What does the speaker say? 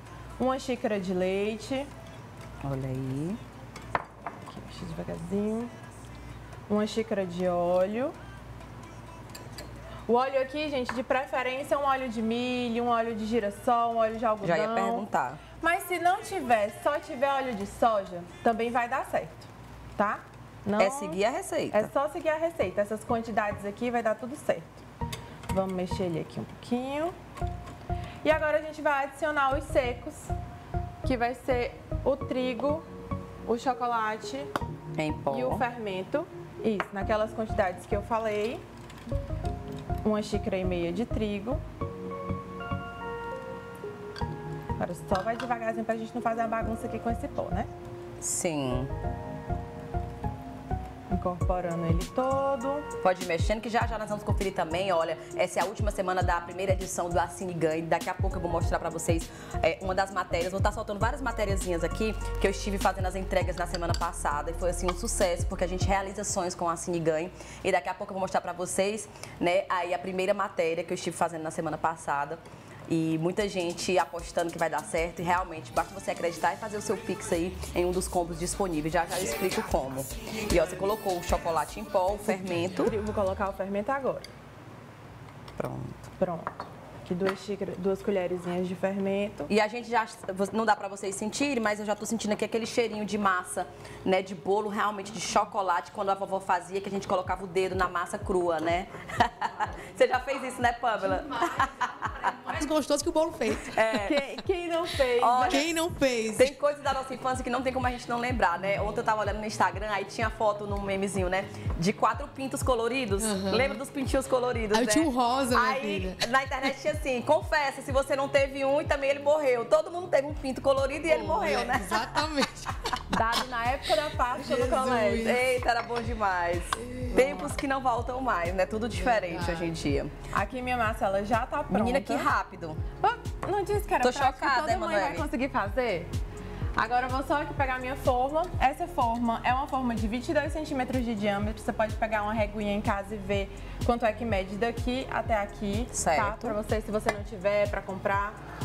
Uma xícara de leite. Olha aí. Aqui, devagarzinho. Uma xícara de óleo. O óleo aqui, gente, de preferência é um óleo de milho, um óleo de girassol, um óleo de algodão. Já ia perguntar. Mas se não tiver, só tiver óleo de soja, também vai dar certo, tá? Não... É seguir a receita. É só seguir a receita. Essas quantidades aqui vai dar tudo certo. Vamos mexer ele aqui um pouquinho. E agora a gente vai adicionar os secos, que vai ser o trigo, o chocolate Em pó. e o fermento. Isso, naquelas quantidades que eu falei. Uma xícara e meia de trigo. Agora só vai devagarzinho pra gente não fazer uma bagunça aqui com esse pó, né? Sim. Incorporando ele todo. Pode ir mexendo, que já já nós vamos conferir também. Olha, essa é a última semana da primeira edição do Assine Ganhe. Daqui a pouco eu vou mostrar pra vocês é, uma das matérias. Vou estar soltando várias matériazinhas aqui que eu estive fazendo as entregas na semana passada. E foi assim um sucesso, porque a gente realiza sonhos com o Assine Ganhe. E daqui a pouco eu vou mostrar pra vocês, né, aí a primeira matéria que eu estive fazendo na semana passada. E muita gente apostando que vai dar certo. E realmente, basta você acreditar e fazer o seu Pix aí em um dos combos disponíveis. Já já eu explico como. E ó, você colocou o chocolate em pó, o fermento. Vou colocar o fermento agora. Pronto. Pronto. Aqui duas xícaras, duas colherzinhas de fermento. E a gente já, não dá pra vocês sentirem, mas eu já tô sentindo aqui aquele cheirinho de massa, né, de bolo, realmente de chocolate, quando a vovó fazia, que a gente colocava o dedo na massa crua, né? Você já fez isso, né, Pamela? Mais gostoso que o bolo feito. Quem, quem não fez? Olha? Quem não fez? Tem coisas da nossa infância que não tem como a gente não lembrar, né? Ontem eu tava olhando no Instagram, aí tinha foto num memezinho, né? De quatro pintos coloridos. Lembra dos pintinhos coloridos, Aí né? tinha um rosa, minha Aí filha. na internet tinha assim, confessa se você não teve um e também ele morreu. Todo mundo teve um pinto colorido e ele morreu, É, né? Exatamente. Dado na época da Páscoa do Jesus. colégio. Eita, era bom demais. Tempos que não voltam mais, né? Tudo diferente hoje em dia. Aqui minha massa ela já tá pronta. Menina, que rápido. Ah, Não disse que era Tô prático, chocada, toda mãe vai conseguir fazer? Agora eu vou só aqui pegar a minha forma. Essa forma é uma forma de 22 centímetros de diâmetro. Você pode pegar uma reguinha em casa e ver quanto é que mede daqui até aqui, tá? Certo. Pra você, se você não tiver pra comprar.